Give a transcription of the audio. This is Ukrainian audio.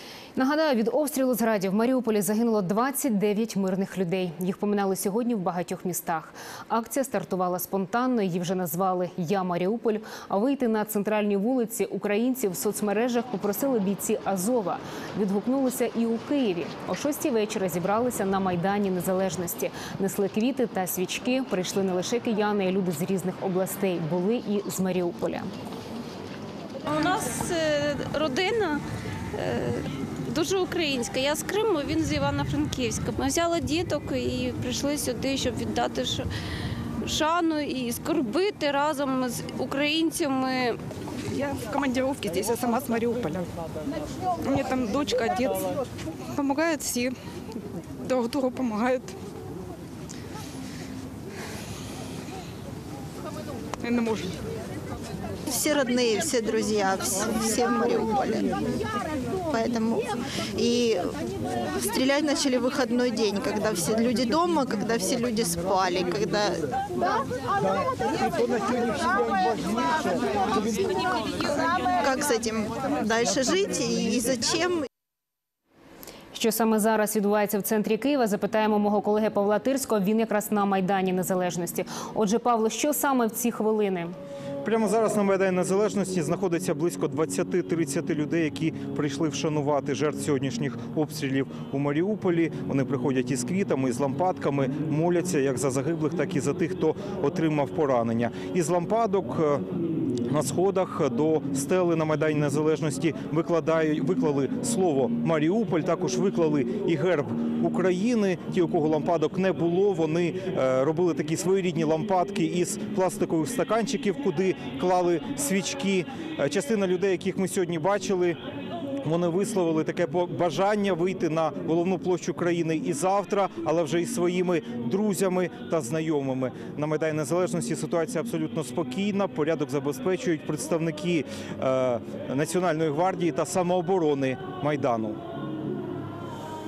Нагадаю, від обстрілу з в Маріуполі загинуло 29 мирних людей. Їх поминали сьогодні в багатьох містах. Акція стартувала спонтанно. Її вже назвали Я Маріуполь. А вийти на центральні вулиці українці в соцмережах попросили бійці Азова. Відгукнулися і у Києві. О шостій вечора зібралися на майдані Незалежності. Несли квіти та свічки. Прийшли не лише кияни, а люди з різних областей. Були і з Маріуполя. У нас е, родина е, дуже українська. Я з Криму, він з Івано-Франківська. Ми взяли діток і прийшли сюди, щоб віддати шану і скорбити разом з українцями. Я в командировке здесь, я сама с Мариуполя. У меня там дочка, отец. Помогают все. Друг другу помогают. Я не можу. Все родные, все друзья, все, все в Мариуполе. Поэтому и стрелять начали в выходной день, когда все люди дома, когда все люди спали, когда как с этим дальше жить и зачем Що саме зараз відбувається в центрі Києва? Запитаємо мого колеги Павла Тирського. Він якраз на майдані Незалежності. Отже, Павло, що саме в ці хвилини? Прямо зараз на Майдані Незалежності знаходиться близько 20-30 людей, які прийшли вшанувати жертв сьогоднішніх обстрілів у Маріуполі. Вони приходять із квітами, з лампадками, моляться як за загиблих, так і за тих, хто отримав поранення. Із лампадок е, на сходах до стели на Майдані Незалежності викладають, виклали слово Маріуполь. Також виклали і герб України. Ті, у кого лампадок не було, вони е, робили такі своєрідні лампадки із пластикових стаканчиків, куди клали свічки. Е, Частина людей, яких ми сьогодні бачили. Вони висловили таке бажання вийти на головну площу країни і завтра, але вже із своїми друзями та знайомими. На Майдані Незалежності ситуація абсолютно спокійна. Порядок забезпечують представники е, Національної гвардії та самооборони Майдану.